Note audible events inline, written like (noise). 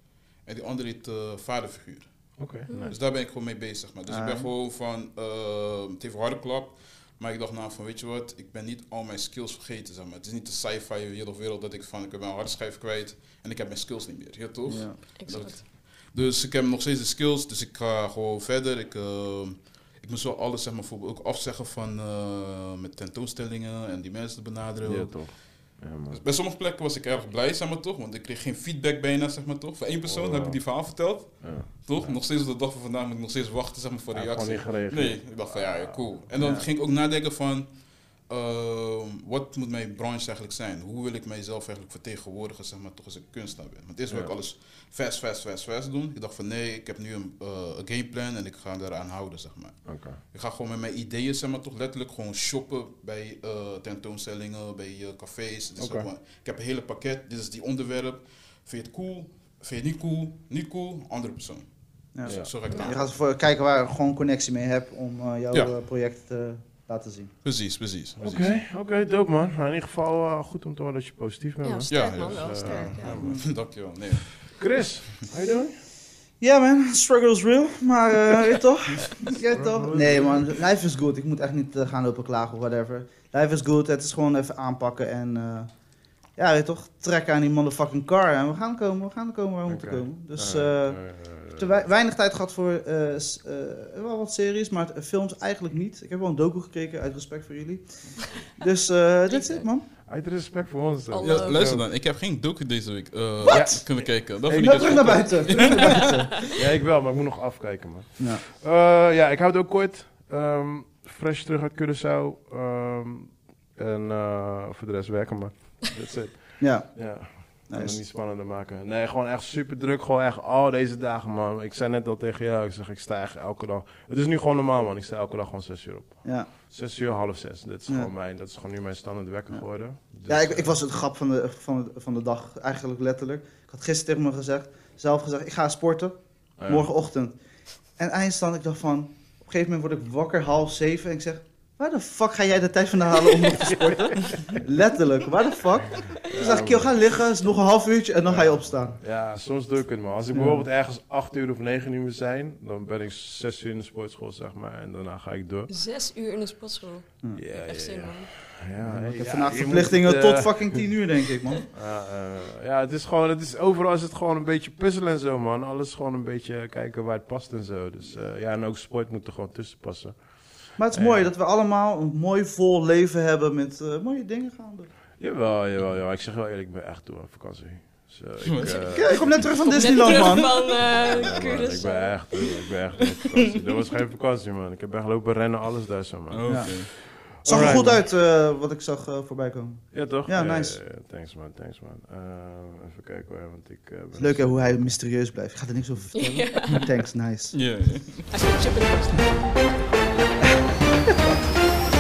en die andere heet eh, Vaderfiguur. Oké, nice. Dus daar ben ik gewoon mee bezig. Maar. Dus ik ben Ah. gewoon van, ehm het heeft een harde klap. Maar ik dacht nou van, weet je wat, ik ben niet al mijn skills vergeten. Zeg maar. Het is niet de sci-fi wereld, wereld dat ik van, ik ben mijn harde schijf kwijt en ik heb mijn skills niet meer. Ja toch? Ja. Exact. Dus ik heb nog steeds de skills, dus ik ga gewoon verder. Ik, ehm, ik moest wel alles zeg maar, voor, ook afzeggen van eh, met tentoonstellingen en die mensen te benaderen. Ja, toch. Ja, man. Dus bij sommige plekken was ik erg blij, zeg maar toch, want ik kreeg geen feedback bijna, zeg maar toch. Voor één persoon Oh, heb ja. ik die verhaal verteld, Ja. toch? Nog steeds op de dag van vandaag moet ik nog steeds wachten zeg maar, voor de Hij heeft gewoon reactie. niet gereageerd. Nee, ik dacht van ja, Ah, ja, cool. En dan Ja. ging ik ook nadenken van, ehm, wat moet mijn branche eigenlijk zijn? Hoe wil ik mijzelf eigenlijk vertegenwoordigen, zeg maar, toch als ik kunstenaar ben? Want eerst wil Ja. ik alles fast, fast, fast, fast doen. Ik dacht van nee, ik heb nu een, eh, een gameplan en ik ga daaraan houden, zeg maar. Oké. Ik ga gewoon met mijn ideeën, zeg maar, toch letterlijk gewoon shoppen bij eh, tentoonstellingen, bij eh, cafés. Het is Oké. gewoon- ik heb een hele pakket, dit is die onderwerp. Vind je het cool? Vind je het niet cool? Niet cool? Andere persoon. Ja. Zo, zo ga ik het Ja. aan. Je gaat voor kijken waar ik gewoon connectie mee heb om eh, jouw Ja. eh, project te laten zien. Precies, precies. precies. Oké, oké, dope man. Maar in ieder geval eh, goed om te horen dat je positief bent, Ja, man. sterk Ja, man, dus, wel eh, sterk. Ja, Ja. (laughs) maar- Dankjewel. Nee. Chris, how you doing? Ja man, struggle is real, maar eh, (laughs) weet toch? Weet toch? Nee man, life is good. Ik moet echt niet eh, gaan lopen klagen of whatever. Life is good, het is gewoon even aanpakken en eh, ja, weet toch? Trekken aan die motherfucking car en we gaan komen, we gaan komen waar we moeten Oké. komen. Dus Eh, eh, eh, Ik heb te wei- weinig tijd gehad voor eh, s- eh, wel wat series, maar t- films eigenlijk niet. Ik heb wel een docu gekeken, uit respect voor jullie. Dus eh, (laughs) dat is het, man. Uit respect voor ons. dan. Alle- Ja, luister dan, ik heb geen docu deze week eh, Wat? kunnen kijken. Dat Hey, vind Nou, ik terug naar dus wel buiten. (laughs) terug naar buiten. Ja, ik wel, maar ik moet nog afkijken, man. Ja. Eh, ja, ik hou het ook kort. Ehm, fresh terug uit Curaçao. Ehm, En eh, voor de rest werken, man. That's it. Ja, Ja. Om het nice. niet spannender maken. Nee, gewoon echt super druk. Gewoon echt al deze dagen, man. Ik zei net al tegen jou. Ik zeg, ik sta echt elke dag. Het is nu gewoon normaal, man. Ik sta elke dag gewoon zes uur op. Ja, Zes uur, half zes. Dat is, Ja. gewoon, mijn, dat is gewoon nu mijn standaard wekker Ja. geworden. ja Dus, ik, eh, ik was het grap van de, van, de, van de dag, eigenlijk letterlijk. Ik had gisteren tegen me gezegd, zelf gezegd, ik ga sporten. ah, ja. Morgenochtend. En eindstand, ik dacht van, op een gegeven moment word ik wakker half zeven en ik zeg, waar de fuck ga jij de tijd vandaan halen om nog te (laughs) sporten? Letterlijk, waar de fuck? Toen dacht ik, joh, ga liggen, is nog een half uurtje en dan ga je opstaan. Ja, soms doe ik het, man. Als ik Ja. bijvoorbeeld ergens acht uur of negen uur moet zijn, dan ben ik zes uur in de sportschool, zeg maar. En daarna ga ik door. Zes uur in de sportschool. Ja, ja, Echt zin, ja. man. Ja, ik heb ja, vandaag je verplichtingen moet het, tot eh, fucking tien uur, denk ik, man. Ja, eh, ja, het is gewoon, het is, overal is het gewoon een beetje puzzelen en zo, man. Alles gewoon een beetje kijken waar het past en zo. Dus eh, ja, en ook sport moet er gewoon tussen passen. Maar het is Ja. mooi dat we allemaal een mooi vol leven hebben met eh, mooie dingen gaan doen. Jawel, jawel, jawel. Ik zeg wel eerlijk, ik ben echt toe aan vakantie. Zo, ik, eh, Kijk, ik kom net terug van Net Disneyland, terug man. Van, eh, ja, man, ik Curaçao. ben echt, toe, ik ben echt toe aan vakantie. Dat was geen vakantie, man. Ik heb echt lopen rennen, alles daar zo, man. Oh, Oké. Zag er Alright, goed man. uit eh, wat ik zag eh, voorbij komen. Ja, toch? Ja, nice. ja, thanks, man, thanks, man. Eh, even kijken hoor, want ik... eh, ben Het is leuk hè, hoe hij mysterieus blijft. Ik ga er niks over vertellen. Ja, Maar thanks, nice. Ja. hij zit chip in de kast.